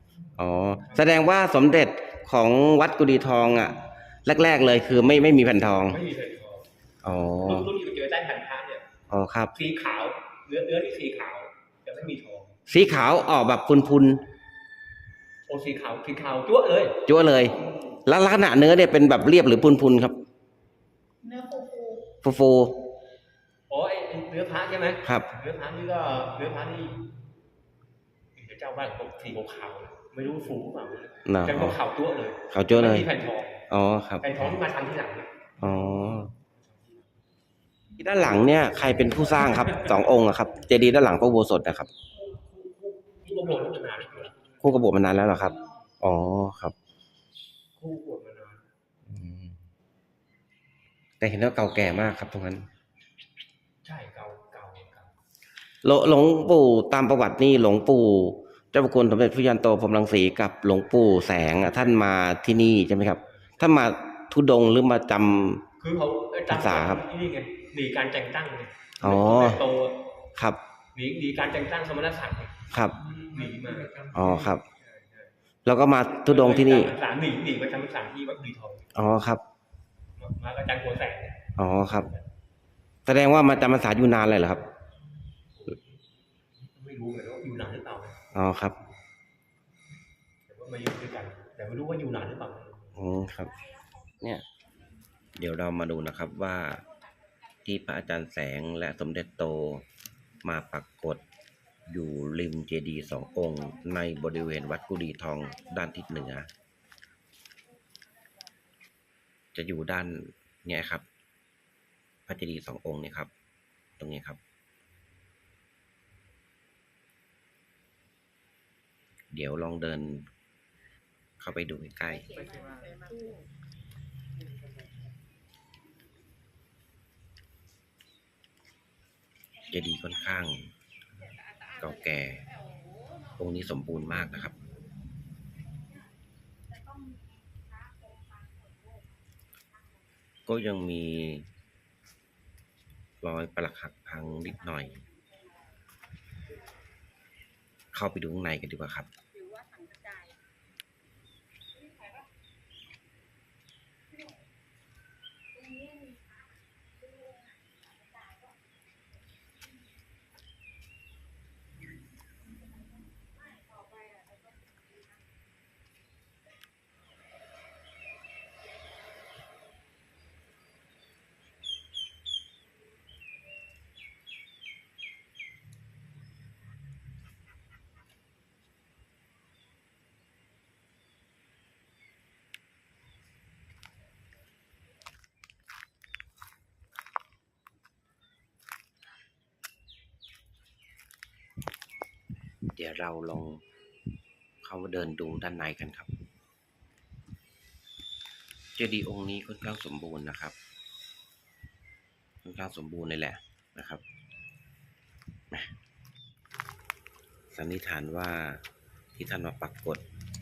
อ๋อแสดงว่าสมเด็จของวัดกุดีทองอะ แรก ๆ เลยคือไม่ไม่มีแผ่นทองไม่มีเลยทองอ๋อรุ่นรุ่นที่ไปเจอใต้ฐานพระเนี่ยอ๋อครับสีขาวเนื้อเนื้อนี่สีขาวแต่ ไม่มีทอง สีขาวออกแบบพุนโอสีขาวสีขาวจั่วะเลยๆจั่วเลย แล้วลักษณะเนื้อเนี่ยเป็นแบบเรียบหรือพุนๆครับ เนื้อฟูฟูฟูอ๋อไอ้ไอ้เนื้อพระใช่ไหมๆครับ เนื้อพระนี่ก็เนื้อพระนี่เดี๋ยวเจ้าบ้านเขาสีขาวๆนะไม่รู้ฟูหรือเปล่าน่ะแต่เขาขาวจั่วะเลยเขาจั่วเลยไม่มีแผ่นทองอ๋อครับแผ่นทองที่มาทำที่หลังเนี่ยอ๋อที่ ด้านหลังเนี่ยใครเป็นผู้สร้างครับสององค์อะครับ เจดีย์ด้านหลังพระอุโบสถนะครับที่รวบรวมมานานแล้วคู่กระบวมมานานแล้วเหรอครับ อ๋อครับคู่บวชมานานอืมแต่เห็นว่าเก่าแก่มากครับตรงนั้น ใช่เก่าเก่าเก่าหลวหลวงปู่ตามประวัตินี่หลวงปู่เจ้าพระคุณสมเด็จพระยันโตพรหมรังสีกับหลวงปู่แสงอะท่านมาที่นี่ใช่ไหมครับท่านมาทุดงค์หรือมาจำคือเขาเอ้ยศึกษาครับนี่ไง หนีการแต่งตั้งไงอ๋อโตครับหนีหนีการแต่งตั้งสมณศักดิ์ไงครับหนีมาอ๋อครับแล้วก็มาทุดงค์ที่นี่สารหนีหนีมาทำสารที่วัดดีทองอ๋อครับมามาอาจารย์หัวแสงเนี่ยอ๋อครับ แสดงว่ามาจำพรรษาอยู่นานเลยเหรอครับไม่รู้เหมือนกันว่าอยู่นานหรือเปล่านะอ๋อครับแต่ว่ามาอยู่ด้วยกัน แต่ไม่รู้ว่าอยู่นานหรือเปล่าอืมครับ เนี่ย เดี๋ยวเรามาดูนะครับว่า ที่พระอาจารย์แสงและสมเด็จโตมาปรากฏอยู่ริมเจดีย์สององค์ในบริเวณวัดกุดีทองด้านทิศเหนือ จะอยู่ด้านเนี่ยครับ พระเจดีย์สององค์เนี่ยครับ ตรงนี้ครับ เดี๋ยวลองเดินเข้าไปดูใกล้ๆ เจดีย์ค่อนข้างเก่าแก่องค์นี้สมบูรณ์มากนะครับ ก็ยังมีรอยปรักหักพังนิดหน่อย เข้าไปดูข้างในกันดีกว่าครับ หรือว่าสังกระจายนี่ใครปะตรงนี้มีพระดูสังกระจายก็ ไม่ต่อไปอะแล้วก็ เดี๋ยวเราลองเข้าเดินดูด้านในกันครับ เจดีย์องค์นี้ค่อนข้างสมบูรณ์นะครับ ค่อนข้างสมบูรณ์เลยแหละนะครับสันนิษฐานว่าที่ท่านมาปักกด